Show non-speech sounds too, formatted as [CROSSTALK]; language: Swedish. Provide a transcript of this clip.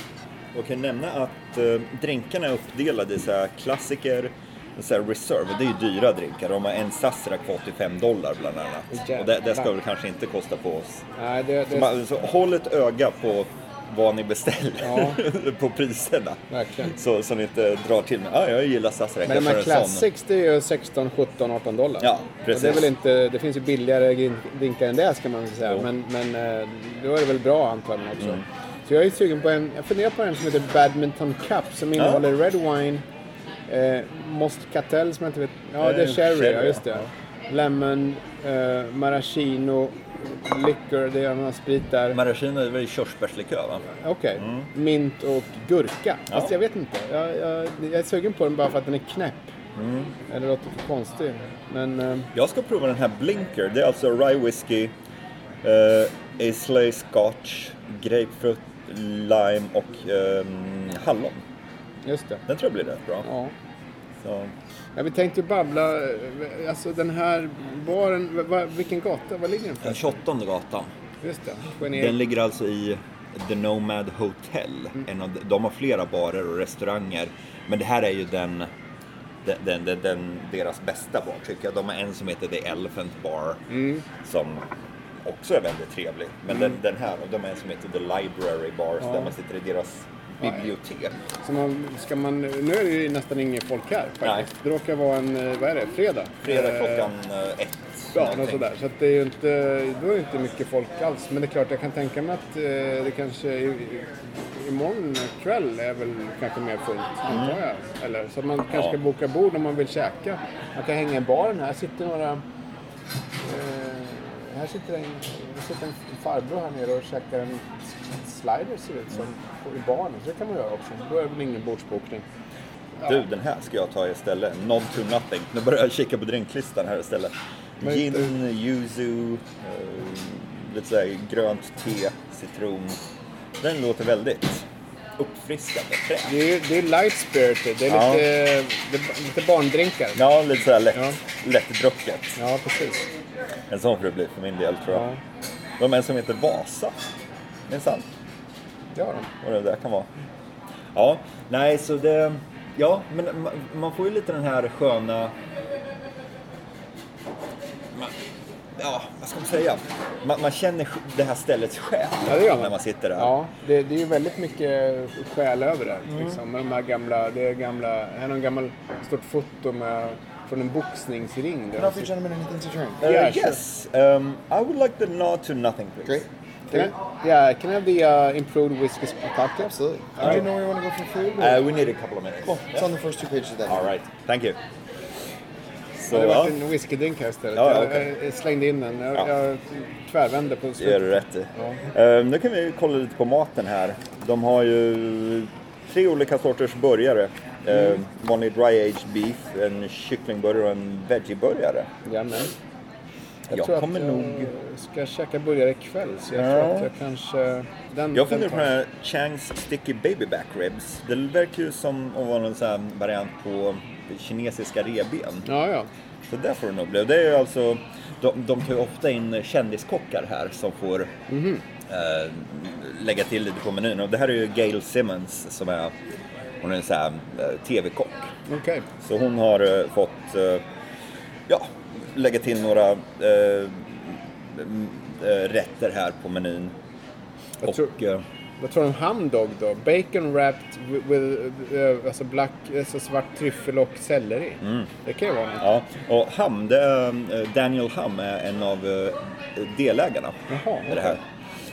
Och kan nämna att eh, drinkarna är uppdelade i så här klassiker, så här reserve, det är ju dyra drinkar. De har en Sazerac för 85 dollar bland annat. Jävlar. Och det, det ska väl kanske inte kosta på oss. Nej, det, Så, det man, så håll ett öga på vad ni beställer, Ja. [LAUGHS] på priserna. verkligen. Så, så ni inte drar till med, ja jag gillar Sazerac. Men jag de tar här en sån." Classics, det är ju 16, 17, 18 dollar. Ja, Och precis. det, är väl inte, det finns ju billigare grin- drinkar än det ska man väl säga. Jo. Mm. Men, men eh, då är det väl bra antagligen också. Så jag är sugen på en, jag funderar på en som heter Badminton Cup som innehåller Red Wine, eh, Moscatel som jag inte vet, ja det är Eh, Sherry, sherry, ja, just det. Lemon, eh, Maraschino, Liquor, det är någon sprit där. Maraschino är väl körsbärslikör va? Okej, mint och gurka. Fast Mm. Ja. jag vet inte. Jag, jag, jag är sugen på den bara för att den är knäpp. Mm. Eller låter för konstig. Men eh, Jag ska prova den här Blinker. Det är alltså rye whisky, eh, Islay Scotch, grapefruit, lime och ehm, hallon. Just det. Den tror jag blir rätt bra. Ja. Så, Ja, vi tänkte babbla, eh, alltså den här baren, va- va, vilken gata, var ligger den? eh, för? 28 gatan. Just det, Genier. Den ligger alltså i The Nomad Hotel. Mm. En av, de har flera barer och restauranger. Men det här är ju den, den, den, den, den deras bästa bar tycker jag. De har en som heter The Elephant Bar. Mm. Som också är väldigt trevlig. Men den, den här, och de har en som heter The Library Bar. Så där man sitter i deras bibliotek. Så man, ska man, nu är det ju nästan inget folk här faktiskt. Nej. Det råkar vara en, eh, vad är det, fredag? Fredag Eh, klockan eh, ett. Ja, något någonting. sådär. Så att det är ju inte, då är det inte mycket folk alls. Men det är klart, jag kan tänka mig att eh, det kanske i, i, imorgon kväll är väl kanske mer fullt, Mm. antar jag. Eller, så att man kanske ska boka bord om man vill käka. Man kan hänga i baren. Här sitter några... Eh, här sitter en, det sitter en farbror här nere och käkar en slider ser det ut som, på- i baren. Så det kan man göra också. Då är det väl ingen bordsbokning. Du, den här ska jag ta istället. Non to nothing. Nu börjar jag kika på drinklistan här istället. Vad heter- Gin, yuzu, eh, lite sådär grönt te, citron. Den låter väldigt uppfriskande. fräsch. Det är, ju- det är light spirited. Det är Ja. lite, det är lite barndrinkar. Ja, lite sådär lätt, Ja. lättdrucket. Ja, precis. En sån får det bli för min del tror jag. Ja. De är en som heter Vasa. Det är sant. Det har de. vad det där kan vara. Ja, nej så det... Ja, men ma- man får ju lite den här sköna... Man, ja, vad ska man säga? Man, man känner sj- det här ställets själ Ja, det gör man. när man sitter där. Ja, det, det är ju väldigt mycket själ över det. Liksom, med de här gamla, det är gamla, här är någon gammal stort foto med, från en boxningsring. Där Enough, you gentlemen, anything to drink? Uh, Yeah, sure. yes, um, I would like the nod to nothing please. Great. Can I, yeah, can I have the uh, improved whiskey cocktail? Absolutely. Do Alright. you know where you want to go for food? Uh, we need a couple of minutes. Cool. It's on the first two pages of that. All right, thank you. Så, Det ja, var en whiskydrink här istället. Ja, jag, okej. jag slände in den. Jag, Ja. jag tvärvände på det gör du slutet. rätt i. Eh, nu kan vi kolla lite på maten här. De har ju tre olika sorters burgare. Eh, Mm. vanlig dry aged beef, en kycklingburgare och en veggieburgare. Jajamän. Jag, Jag tror att eh, kommer jag nog- ska käka burgare ikväll så jag Ja. tror att jag kanske... Den, Jag funderar på tar den här Changs Sticky Baby Back Ribs. Det verkar ju som att vara någon sån här variant på kinesiska revben. Ja, ja. Så där får det nog bli. Och Det är ju alltså, de, de tar ju ofta in kändiskockar här som får Mhm. eh, lägga till lite på menyn. Och det här är ju Gail Simmons som är, hon är en sån här eh, TV-kock. Okej. Så hon har eh, fått, eh, ja, lägga till några eh, m- eh, rätter här på menyn. Jag Och, tror- eh, Vad tror du om hamdog då? Bacon wrapped with, with eh, alltså black, alltså svart tryffel och selleri. Mm. Det kan ju vara något. Ja, och Ham, det är, eh, Daniel Ham är en av eh, delägarna Jaha, i det här.